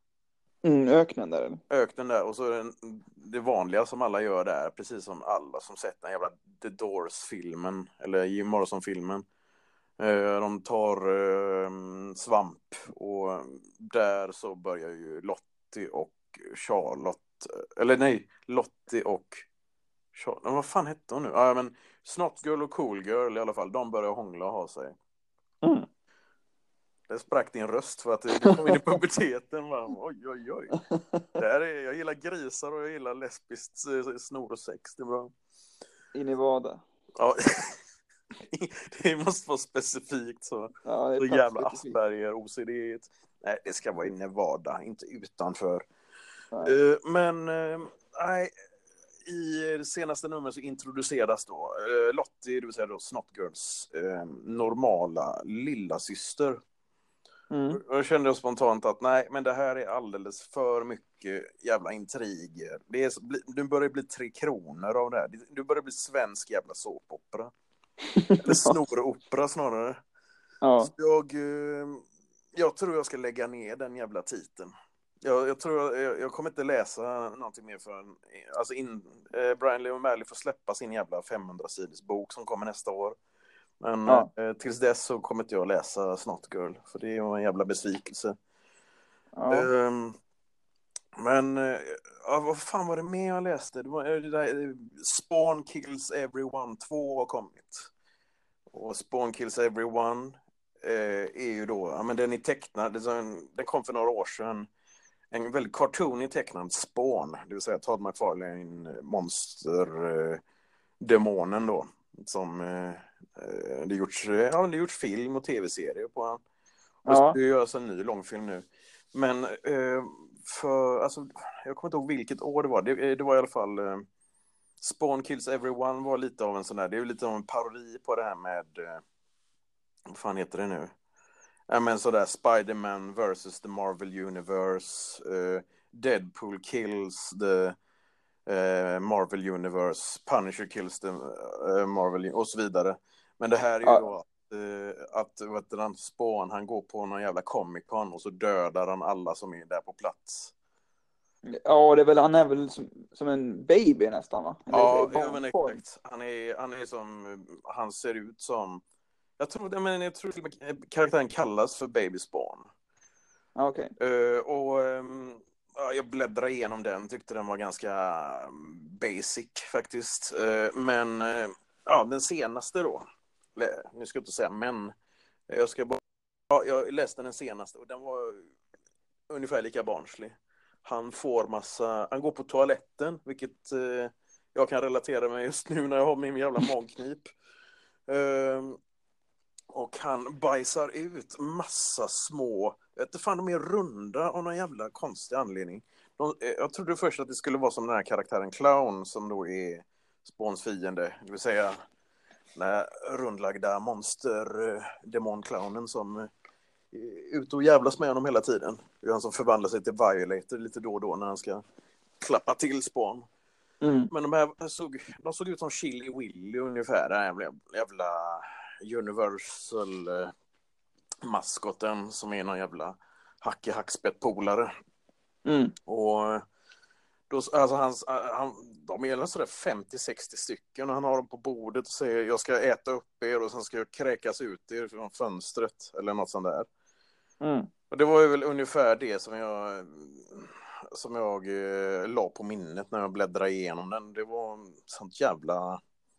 Mm, öknen där. Öknen där och så det, det vanliga som alla gör där, precis som alla som sett den jävla The Doors-filmen, eller Jim Morrison-filmen. Eh, de tar svamp och där så börjar ju Lottie och Charlotte, eller nej, Lottie och Charlotte, vad fan hette hon nu? Ja, men Snot Girl och Cool Girl i alla fall, de börjar hångla och ha sig. Mm. Det sprack din röst för att du kom in i puberteten. Va? Oj, oj, oj. Det här är, jag gillar grisar och jag gillar lesbiskt snor och sex. Det är bra. I Nevada. Ja. det måste vara specifikt så. Ja, det är så jävla. Asperger, OCD. Nej, det ska vara i Nevada, inte utanför. Nej. Eh, men eh, nej, i det senaste numret så introduceras då uh, Lottie, det vill säga då Snotgirls uh, normala lilla syster. Mm. Och Jag kände spontant att nej, men det här är alldeles för mycket jävla intriger. Det är, du börjar bli tre kronor av det här. Du börjar bli svensk jävla såpopera. Eller snoropera snarare. Ja. Jag, eh, jag tror jag ska lägga ner den jävla titeln. Jag, jag tror jag, jag kommer inte läsa någonting mer förrän alltså in, eh, Brian Lee O'Malley får släppa sin jävla 500-siders bok som kommer nästa år. Men Ja. eh, tills dess så kommer inte jag läsa Snot Girl, för det är en jävla besvikelse. Ja. Ehm, men ja, vad fan var det mer jag läste? Det var, eh, det där, eh, Spawn Kills Everyone 2 har kommit. Och Spawn Kills Everyone eh, är ju då, ja men den är tecknad, den kom för några år sedan. En väldigt cartoonig tecknad Spawn, det vill säga Todd McFarlane, eh, demonen då. Som eh, eh, det gjorts, eh, ja, det gjorts film och tv-serier på han. Och Ja. det görs en ny långfilm nu. Men eh, för, alltså, jag kommer inte ihåg vilket år det var. Det, eh, det var i alla fall eh, Spawn Kills Everyone var lite av en sån där, det är ju lite av en parodi på det här med, eh, vad fan heter det nu? Ja men sådär Spider-Man versus the Marvel Universe, eh, Deadpool kills the eh, Marvel Universe, Punisher kills the eh, Marvel och så vidare. Men det här är ju Ja. då att, eh, att han, Spawn, han går på någon jävla Comic Con och så dödar han alla som är där på plats. ja, det är väl, han är väl som, som en baby nästan va? Eller Ja, ja men exakt. Han är, han är som, han ser ut som, jag tror, jag men jag tror till och med karaktären kallas för Baby Spawn. Ja, okej. Eh, och ehm, ja, jag bläddrade igenom den, tyckte den var ganska mm, basic faktiskt. Eh, men eh, ja, den senaste då, nu ska jag inte säga men, jag ska bara, ja, jag läste den senaste och den var ungefär lika barnslig. Han får massa, han går på toaletten, vilket eh, jag kan relatera med just nu när jag har min jävla magknip. Och han bajsar ut massa små, jag vet fan de är runda av någon jävla konstig anledning. De, eh, jag trodde först att det skulle vara som den här karaktären Clown som då är Spawns fiende, det vill säga den här rundlagda monster eh, demonclownen som eh, är ute och jävlas med honom hela tiden. Det är han som förvandlar sig till Violator lite då och då när han ska klappa till Spawn. Mm. Men de här såg, de såg ut som Chili Willy ungefär, den jävla, jävla Universal eh, som är någon jävla hacke hackspett polare. Mm. Och då, alltså hans, han, de är sådär 50-60 stycken och han har dem på bordet och säger jag ska äta upp er och sen ska jag kräkas ut er från fönstret eller något sånt där. Mm. Och det var ju väl ungefär det som jag som jag eh, la på minnet när jag bläddrade igenom den. Det var sånt jävla...